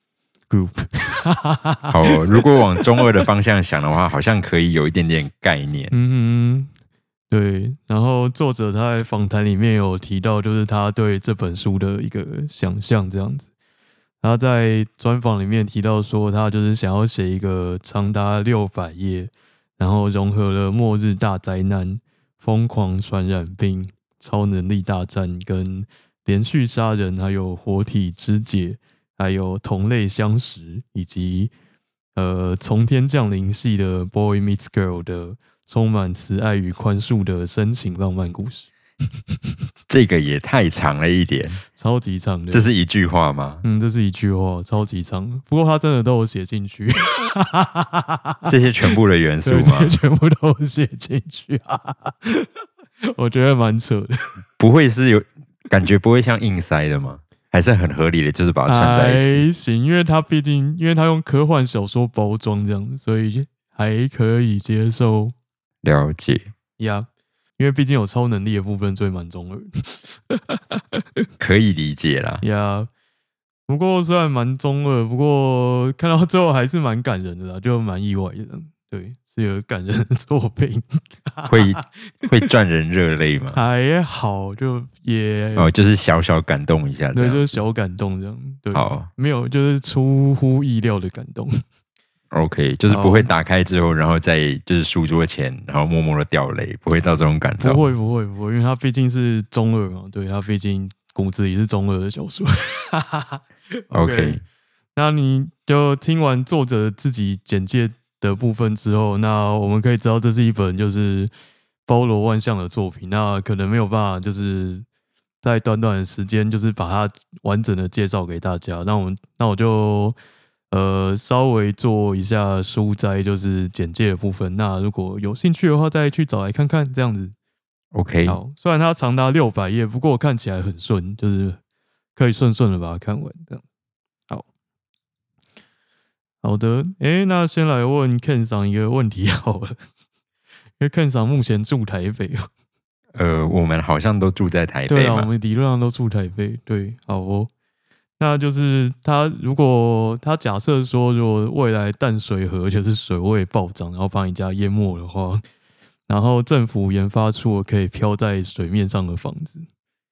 group。好哦、如果往中二的方向想的话，好像可以有一点点概念。嗯哼，对。然后作者他在访谈里面有提到，就是他对这本书的一个想象这样子。他在专访里面提到说，他就是想要写一个长达六百页，然后融合了末日大灾难、疯狂传染病、超能力大战、跟连续杀人，还有活体肢解，还有同类相食，以及呃从天降临系的 Boy Meets Girl 的充满慈爱与宽恕的深情浪漫故事，这个也太长了一点，超级长的。这是一句话吗？嗯，这是一句话，超级长的。不过他真的都有写进去，这些全部的元素啊 对，这吗些？全部都有写进去啊。 我觉得蛮扯的，不会是有感觉不会像硬塞的吗？还是很合理的，就是把它串在一起。还行，因为他毕竟，因为他用科幻小说包装这样子，所以还可以接受了解，呀。因为毕竟有超能力的部分，所以蛮中二的。可以理解 啦。呀、不过虽然蛮中二，不过看到最后还是蛮感人的啦，就蛮意外的。对，是有感人的作品，会会赚人热泪 吗？还好，就也、哦，就是小小感动一下这对，就样。是小感动这样。对，好没有就是出乎意料的感动。 ，OK，就是哦不会打开之后，然后再就是书桌前，然后默默的掉泪，不会到这种感不动。会不会不会，因为他毕竟是中二嘛，对他毕竟骨子里是中二的小说。 OK 那你就听完作者自己简介的部分之后，那我们可以知道这是一本就是包罗万象的作品。那可能没有办法就是在短短的时间就是把它完整的介绍给大家。那我们那我就呃稍微做一下书摘就是简介的部分。那如果有兴趣的话，再去找来看看这样子。 OK，好，虽然它长达六百页，不过看起来很顺，就是可以顺顺的把它看完这样。好，好的，诶、那先来问 Ken 赏一个问题好了，因为 Ken 赏目前住台北哦，呃，我们好像都住在台对北啊，我嘛，们理论上都住台北，对，好哦。那就是他，如果他假设说，如果未来淡水河就是水位暴涨，然后把你家淹没的话，然后政府研发出了可以漂在水面上的房子，